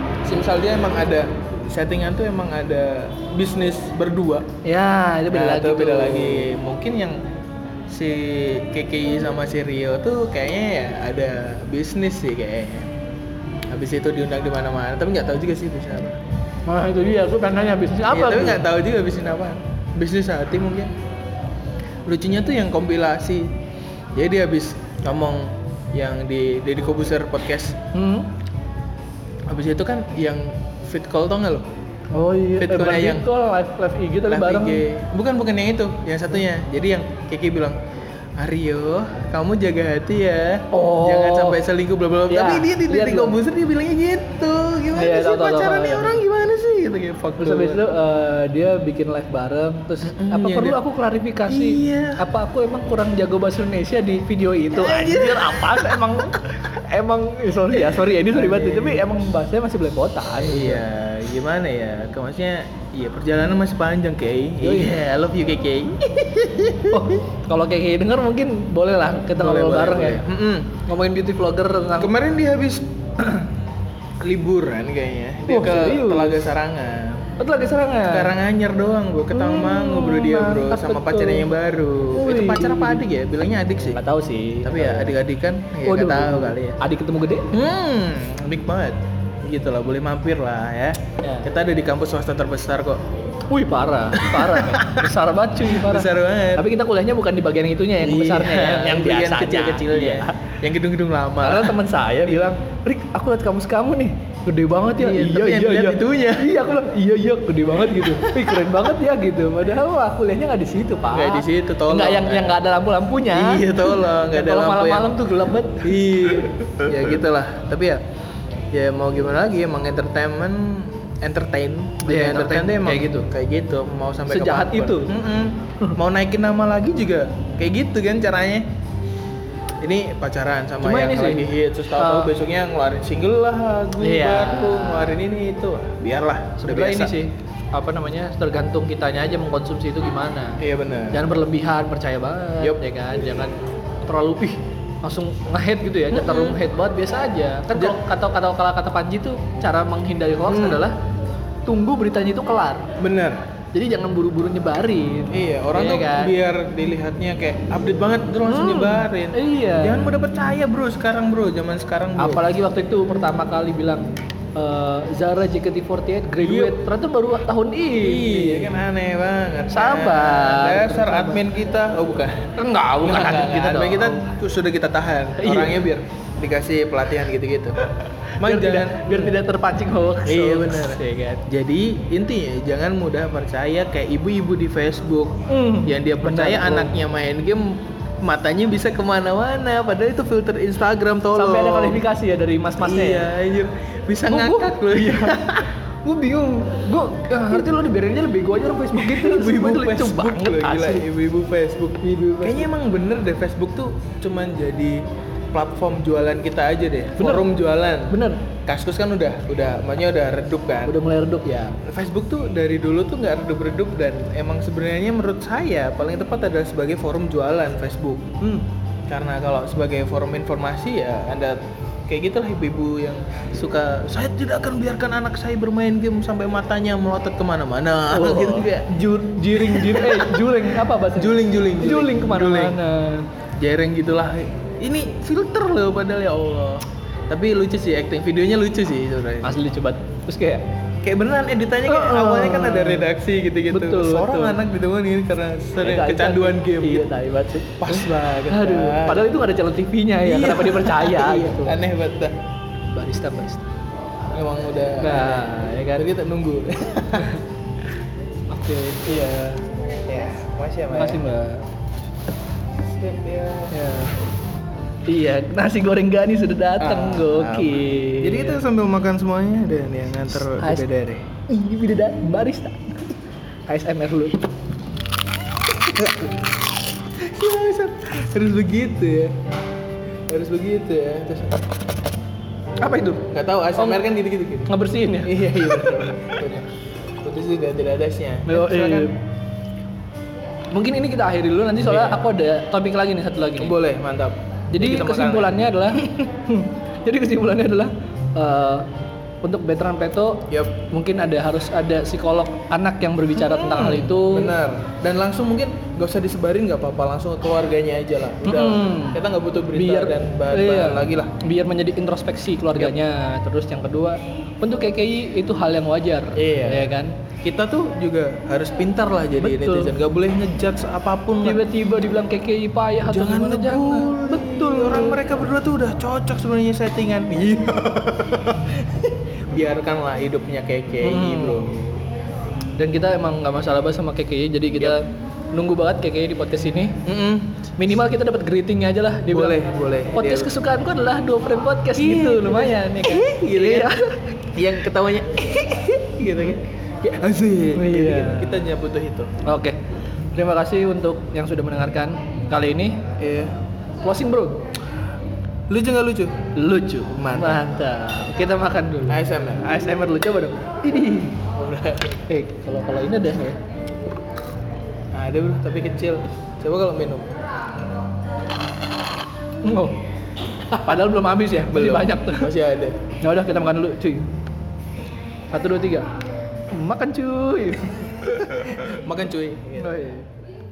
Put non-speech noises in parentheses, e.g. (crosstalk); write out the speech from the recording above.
misal dia emang ada settingan tuh emang ada bisnis berdua Ya, itu beda Nah, lagi. itu tuh. beda lagi mungkin yang si KKI sama si Rio tuh kayaknya ya ada bisnis sih kayaknya habis itu diundang di mana-mana tapi nggak tahu juga sih bisnis apa Nah, itu dia aku pengen nanya bisnis Iya, apa. tapi tuh? nggak tahu juga bisnis apa bisnis hati mungkin lucunya tuh yang kompilasi jadi dia habis ngomong yang di Deddy Kobuser podcast Hmm? Habis itu kan yang fit call tau nggak lo? Oh iya, Fit Korea yang- itu live live IG tapi Live bareng. IG. Bukan bukan yang itu, yang satunya. Jadi yang Kiki bilang, Aryo, kamu jaga hati ya. Oh. Jangan sampai selingkuh bla bla. bla." Iya, Tapi dia di lihat Deddy gua. Kobuser dia bilangnya gitu. Gimana Iya, sih tahu, tahu, pacaran tahu, nih tahu. orang gimana sih gitu kayak fuck Terus habis itu eh, dia bikin live bareng, terus Mm-mm, apa iya, perlu dia- aku klarifikasi? Iya. Apa aku emang kurang jago bahasa Indonesia di video itu? Anjir. Anjir, apaan? emang emang eh, sorry ya, sorry ya ini sorry banget, tapi emang bahasanya masih belepotan. Iya, gimana ya? Kayak Maksudnya, iya perjalanan masih panjang, Kay. Iya. Iya, I love you, Kay. Oh, kalau kayak gini denger mungkin boleh lah kita ngobrol bareng ya. Mm-mm. Ngomongin beauty vlogger tentang Kemarin dia habis (clears throat) liburan kayaknya. Dia Oh, ke serius? Telaga Sarangan. Betul lagi ya? serangan. Karanganyar doang bro, ketang Iya. Hmm, mangu bro dia bro mantap sama betul. pacarnya yang baru. Itu Wih. pacar apa adik ya? Bilangnya adik sih. Nggak tahu sih. Tapi ya adik-adik kan ya Waduh. nggak tahu kali ya. Adik ketemu gede? Hmm, unik banget. Gitu lah, boleh mampir lah ya. Ya. Kita ada di kampus swasta terbesar kok. Wih parah, parah. (laughs) Besar banget cuy, parah. Besar banget. Tapi kita kuliahnya bukan di bagian yang itunya, yang Iya, besarnya ya, yang bagian biasa kecil-kecilnya. Iya. Yang gedung-gedung lama. Karena teman saya bilang, "Rik, aku lihat kamus kamu nih, gede banget ya." Iya, tapi yang dilihat itunya. Iya, aku bilang, "Iya, iya, gede banget gitu." Wih, keren banget ya gitu. Padahal wah, kuliahnya nggak di situ, Pak. Nggak di situ, tolong. Nggak yang yang nggak ada lampu-lampunya. Iya, tolong, nggak ada lampu Kalau yang- (laughs) malam-malam tuh gelap banget. Iya, ya gitulah. Iya. Tapi ya ya mau gimana lagi emang entertainment entertain Iya, dunia entertain entertain tuh emang kayak gitu. kayak gitu mau sampai Sejahat kapanpun. itu. Mm-mm. (laughs) mau naikin nama lagi juga kayak gitu kan caranya ini pacaran sama Cuma yang ini sih, lagi hit terus tahu-tahu uh, besoknya ngeluarin single lah lagu Iya. baru ngeluarin ini itu biarlah udah sebenarnya ini sih apa namanya tergantung kitanya aja mengkonsumsi itu gimana iya benar jangan berlebihan percaya banget Yup. ya kan jangan terlalu ih langsung nge-hate gitu ya jangan terlalu nge-hate banget biasa aja kan Ja- kalau kata kata kalau kata Panji tuh cara menghindari hoax Hmm. adalah tunggu beritanya itu kelar benar jadi jangan buru-buru nyebarin Iya, orang Iya tuh kan? biar dilihatnya kayak update banget terus langsung Hmm, nyebarin. iya. Jangan mudah percaya, Bro, sekarang, Bro, zaman sekarang, Bro. apalagi waktu itu pertama kali bilang eh, Zara JKT48 graduate Yup. ternyata baru tahun ini Iya, kan aneh banget. Sabar. Dasar admin kita. Oh, bukan. enggak bukan Enggak, adik enggak, kita admin dong kita tuh sudah kita tahan. Iya. Orangnya biar dikasih pelatihan gitu-gitu. biar Mang tidak jangan biar tidak terpancing hoax Iya, Hoax, benar. ya kan Jadi intinya jangan mudah percaya kayak ibu-ibu di Facebook Iya. yang dia percaya Benar, Bro. anaknya main game matanya bisa kemana-mana padahal itu filter Instagram tolong sampai ada klarifikasi ya dari mas-masnya iya, ya anjir. Bisa Gua- gua- ngakak loh. (laughs) Iya. gue bingung gue nggak ya, ngerti lo dibiarinnya lebih gue aja orang Facebook gitu (laughs) ibu-ibu Facebook banget loh, gila, iya. asli ibu-ibu Facebook. Kayaknya emang bener deh Facebook tuh cuman jadi platform jualan kita aja deh. Bener. Forum jualan. bener Kaskus kan udah udah makanya udah redup kan. udah mulai redup ya Facebook tuh dari dulu tuh nggak redup-redup dan emang sebenarnya menurut saya paling tepat adalah sebagai forum jualan Facebook. hmm. Karena kalau sebagai forum informasi ya Anda kayak gitulah ibu-ibu yang suka saya tidak akan biarkan anak saya bermain game sampai matanya melotot kemana-mana (laughs) Oh. gitu kayak Jur, jiring jiring eh juling apa bahasa Juling, juling, juling. juling kemana-mana jereng gitulah ini filter loh padahal ya Allah tapi lucu sih acting videonya lucu sih sebenarnya asli coba terus kayak kayak beneran editannya kayak Oh. awalnya kan ada redaksi gitu-gitu Betul, seorang betul. anak ditemuin karena sering kayak- kecanduan game iya gitu. tai banget sih pas banget kan. aduh padahal itu nggak ada calon TV-nya ya Iya. kenapa dia (laughs) percaya Iya, gitu aneh banget dah. barista barista emang udah nah ya kan Jadi kita nunggu (laughs) oke iya ya makasih ya Mbak. makasih mbak Sip, ya. Ya. Iya, nasi goreng Gani sudah Ah, datang, gokil. aman. jadi kita sambil makan semuanya dan yang nganter As- beda deh ini beda barista. ASMR dulu. Iya, harus begitu ya harus begitu ya Terus, Apa itu? nggak tahu ASMR kan gitu gitu gitu Ngebersihin ya? iya iya udah putus juga tidak ada asnya Yo, Silakan. eh. Mungkin ini kita akhiri dulu nanti soalnya Iya. aku ada topik lagi nih satu lagi nih. boleh mantap iya. Jadi Kita makan. kesimpulannya adalah (laughs) Jadi kesimpulannya adalah eh, untuk veteran peto Yup. mungkin ada harus ada psikolog anak yang berbicara tentang hal Hmm, itu. benar dan langsung mungkin gak usah disebarin nggak apa-apa langsung ke keluarganya aja lah udah Mm-mm. kita nggak butuh berita biar dan bahan, iya, lagi lah biar menjadi introspeksi keluarganya terus yang kedua untuk KKI itu hal yang wajar Iya. ya kan kita tuh juga harus pintar lah jadi Betul. Iya, netizen gak boleh ngejudge apapun lah. tiba-tiba dibilang KKI payah atau jangan gimana jangan ngebully. betul orang mereka berdua tuh udah cocok sebenarnya settingan (laughs) iya biarkanlah hidupnya kayak kayak gitu Hmm. bro dan kita emang nggak masalah banget sama KKI jadi kita nunggu banget KKI di podcast ini Mm-mm. minimal kita dapat greetingnya aja lah dia Boleh, bilang, boleh. Iya. podcast Dia- kesukaanku adalah dua frame podcast gitu lumayan ya (laughs) kan gitu Iya. (laughs) kan yang ketawanya (laughs) gitu kan ya asik gitu Iya. kan. kita hanya butuh itu oke terima kasih untuk yang sudah mendengarkan kali ini iya closing bro lucu nggak lucu lucu Mantap. mantap kita makan dulu ASMR ASMR lu coba dong ini eh kalau kalau ini ada ya ada bro tapi kecil coba kalau minum oh. padahal belum habis ya masih Iya. banyak tuh masih ada ya udah kita makan dulu cuy satu dua tiga makan cuy makan cuy